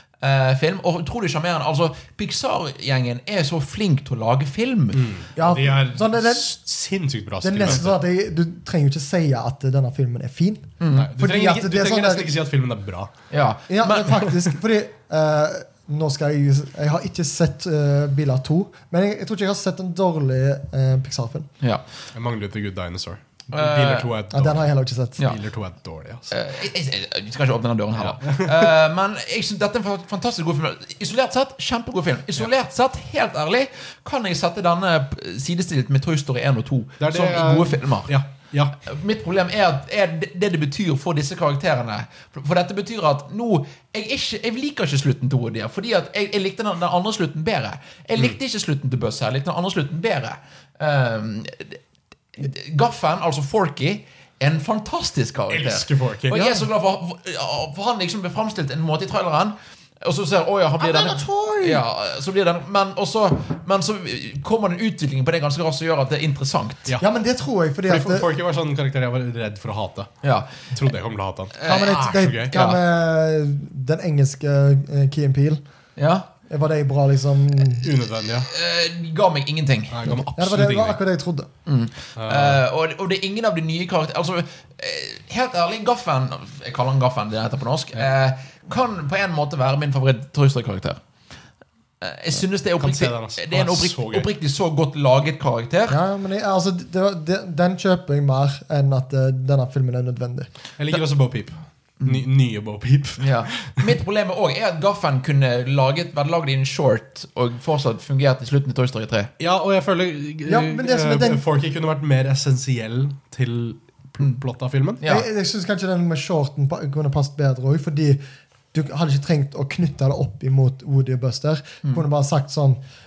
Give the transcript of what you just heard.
eh, film, og utrolig sjarmerende. Altså, Pixar-gjengen er så flink til å lage film. Ja, De er sånn, det, det, s- sinnssykt bra det er nesten sånn at jeg, Du trenger jo ikke si at denne filmen er fin. Nei, du Fordi trenger, at ikke, det du er trenger sånn nesten der- ikke si at filmen er bra. Ja, Ja, men, men faktisk Fordi eh, nå skal jeg Jeg har ikke sett uh, Biler 2, men jeg, jeg tror ikke jeg har sett en dårlig eh, Pixar-film. ja. Jeg mangler The Good Dinosaur. Biler 2 er Ja, den dårlig. har jeg heller ikke sett. Ja. Biler 2 er dårlig altså. Eh, jeg, jeg, jeg- vi skal ikke åpne den døren her, da. Eh, men jeg synes dette er en fa- fantastisk god film. Isolert sett, kjempegod film. Isolert sett, helt ærlig, kan jeg sette denne p- sidestilt med Toy Story 1 og 2 Det er det som jeg- gode filmer. Ja, ja. Mitt problem er, at, er det- det det betyr for disse karakterene. For, for dette betyr at nå Jeg, er ikke, jeg liker ikke slutten til Woody. Fordi at jeg, jeg likte den, den andre slutten bedre. Jeg likte ikke slutten til Buzz her. Jeg likte den andre slutten bedre. Um, Gaffen, altså Forky, er en fantastisk karakter. Elsker Forky. Og jeg er så glad for, for han liksom ble framstilt en måte i traileren. Og så ser å ja, han blir I'm denne- not a toy! ja, så blir den men, også, men så kommer det en utvikling på det ganske raskt som gjør at det er interessant. Ja. Ja, men det tror jeg, fordi, Fordi at eh, det, Folk var sånn karakter jeg var redd for å hate. Ja. Jeg trodde jeg kom til å hate han. ja, men det, Ah, det, så gøy. Hva med den engelske eh, Key and Peel? ja. Var det bra, liksom? Ja, Unødvendig. ja. Eh, ga meg ingenting. Jeg ga meg det var, det, absolutt det var ingenting. akkurat det jeg trodde. Eh, og, og det er ingen av de nye karakterene Altså, eh, helt ærlig, Gaffen Jeg kaller han Gaffen, det heter på norsk. eh, kan på en måte være min favoritt-Toyster-karakter. jeg synes det er Kan oppriktig se den, altså. Det er en Han er oppriktig, så gøy. oppriktig så godt laget karakter. Ja, men jeg, altså, det, var- det, Den kjøper jeg mer enn at eh, denne filmen er nødvendig. Jeg liker også Bo Peep. Mm. Ny, nye Bo Peep. Ja. Mitt problem er også er at Gaffen kunne laget, vært laget i en short og fortsatt fungert i slutten av Toy Story 3. Ja, og jeg føler Ja, men det som eh, er den- Mm. folk ikke kunne vært mer essensiell til pl- plottet av filmen. Ja. Jeg, jeg syns kanskje den med shorten pa- kunne passet bedre òg, fordi du hadde ikke trengt å knytte det opp imot Woody og Buster. Du kunne bare sagt sånn